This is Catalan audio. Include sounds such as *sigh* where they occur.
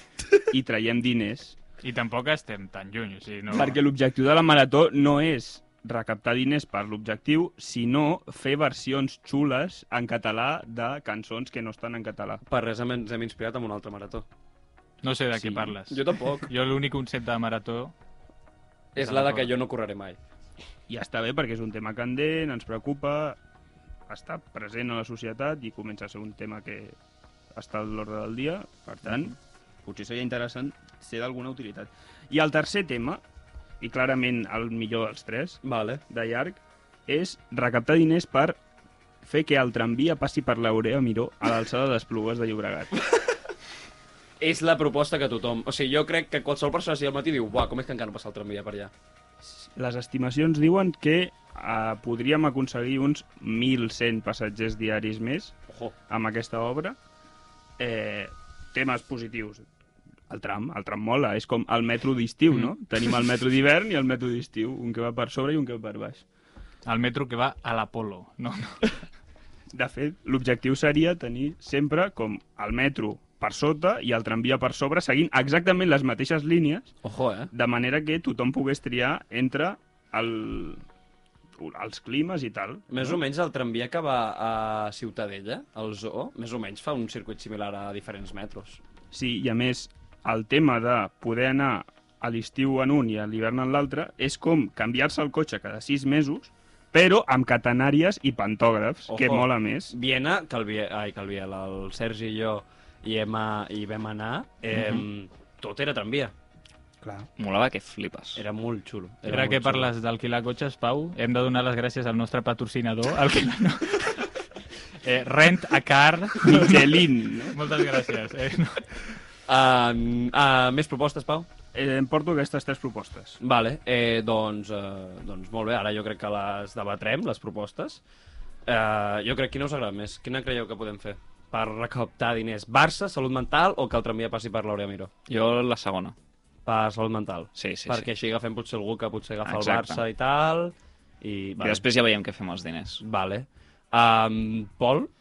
i traiem diners. I tampoc estem tan lluny, o sigui, no... Perquè l'objectiu de la marató no és recaptar diners per l'objectiu, sinó fer versions xules en català de cançons que no estan en català. Per res ens hem inspirat amb un altre marató. No sé de Sí. què parles. Jo tampoc. Jo l'únic concepte de marató... És la de que jo no correré mai. I està bé perquè és un tema candent, ens preocupa, està present a la societat i comença a ser un tema que està a l'ordre del dia. Per tant, potser seria interessant ser d'alguna utilitat. I el tercer tema, i clarament el millor dels tres, Vale. de llarg és recaptar diners per fer que el tramvia passi per l'Aurea Miró a l'alçada d'Esplugues de Llobregat. És la proposta que tothom... O sigui, jo crec que qualsevol persona si al matí diu buah, com és que encara no passa el tramvia per allà? Les estimacions diuen que eh, podríem aconseguir uns 1.100 passatgers diaris més Ojo. amb aquesta obra. Eh, temes positius. El tram, el tram mola, és com el metro d'estiu, no? Mm. Tenim el metro d'hivern i el metro d'estiu, un que va per sobre i un que va per baix. El metro que va a l'Apolo. No, no. De fet, l'objectiu seria tenir sempre com el metro per sota i el tramvia per sobre, seguint exactament les mateixes línies, Ojo, eh? de manera que tothom pogués triar entre el, els climes i tal. Més o menys el tramvia que va a Ciutadella, al zoo, més o menys fa un circuit similar a diferents metros. Sí, i a més, el tema de poder anar a l'estiu en un i a l'hivern en l'altre és com canviar-se el cotxe cada sis mesos però amb catenàries i pantògrafs, Ojo. que mola més. Viena, Calviel, ai, Calviel, el Sergi i jo hi, hem, a- hi vam anar, eh, tot era tramvia. Clar. Molava que flipes. Era molt xulo. Era molt que xulo. parles d'alquilar cotxes, Pau. Hem de donar les gràcies al nostre patrocinador, al que... *laughs* No. Eh, rent a car. *laughs* Michelin. no? *laughs* Moltes gràcies. Eh? No. Ah, ah, més propostes, Pau? Eh, em porto aquestes tres propostes. Vale, eh, doncs, eh, doncs molt bé, ara jo crec que les debatrem, les propostes. Eh, jo crec que no us agrada més. Quina creieu que podem fer per recaptar diners? Barça, salut mental o que el tramvia passi per l'Aurea Miró? Jo la segona. Per salut mental. Sí, sí, Perquè així agafem potser algú que potser agafa Exacte. el Barça i tal. I, Vale. I després ja veiem què fem els diners. Vale. Um, Pol?